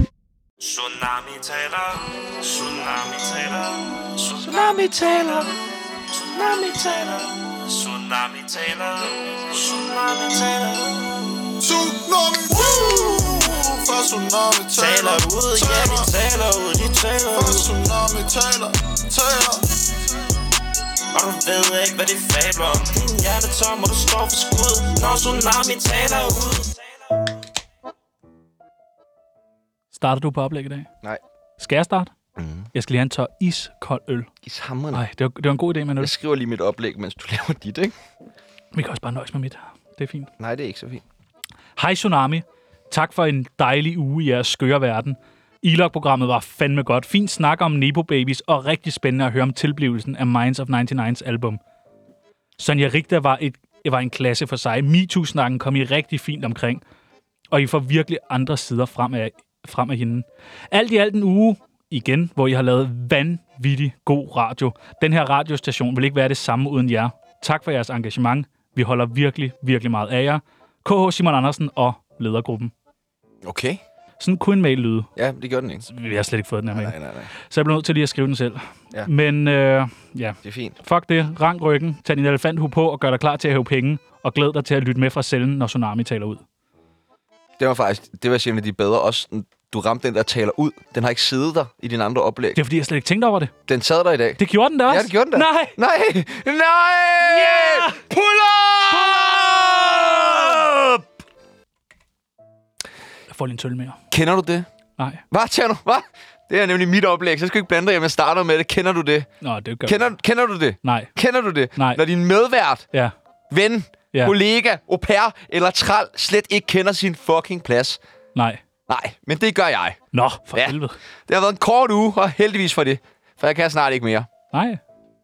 taler, tsunami taler, Tsunami taler. tsunami taler, tsunami taler, tsunami taler. Tsunami. For tsunami Taler taler. ud, ja vi taler ud, de taler For ud. tsunami taler. Taler. Og du ved ikke, hvad de fabler om. Din hjerte tom, og du står for skud, når tsunami taler ud. Starter du på oplæg i dag? Nej. Mhm. Skal jeg starte? Mm. Jeg skal lige have en tør iskold øl. Ishammerne. Nej, det, var, det var en god idé med en øl. Jeg skriver lige mit oplæg, mens du laver dit, ikke? Vi kan også bare nøjes med mit. Det er fint. Nej, det er ikke så fint. Hej Tsunami. Tak for en dejlig uge i jeres skøre verden. E-log-programmet var fandme godt. Fint snak om Nepo Babies, og rigtig spændende at høre om tilblivelsen af Minds of 99's album. Sonja Rigter var, et, var en klasse for sig. MeToo-snakken kom I rigtig fint omkring, og I får virkelig andre sider frem af, frem af hende. Alt i alt en uge igen, hvor I har lavet vanvittig god radio. Den her radiostation vil ikke være det samme uden jer. Tak for jeres engagement. Vi holder virkelig, virkelig meget af jer. KH Simon Andersen og ledergruppen. Okay. Sådan kunne en mail lyde. Ja, det gjorde den ikke. Vi har slet ikke fået den her mail. Nej, nej, nej. Så jeg blev nødt til lige at skrive den selv. Ja. Men øh, ja, Det er fint. fuck det. Rang ryggen, tag din elefanthue på og gør dig klar til at hæve penge. Og glæd dig til at lytte med fra cellen, når Tsunami taler ud. Det var faktisk, det var simpelthen de er bedre. Også, du ramte den, der taler ud. Den har ikke siddet der i dine andre oplæg. Det er fordi, jeg slet ikke tænkte over det. Den sad der i dag. Det gjorde den da også. ja, det gjorde den da. Nej! Nej! Nej! Yeah! Pull up! Jeg får lige en tøl mere. Kender du det? Nej. Hvad, Tjerno? Hvad? Det er nemlig mit oplæg, så skal du ikke blande dig, hjem. jeg starter med det. Kender du det? Nå, det gør Kender, kender du det? Nej. Kender du det? Nej. Når din medvært Ja. ven, Ja. ja. kollega, au pair eller træl slet ikke kender sin fucking plads. Nej. Nej, men det gør jeg. Nå, for Ja. helvede. Det har været en kort uge, og heldigvis for det. For jeg kan snart ikke mere. Nej.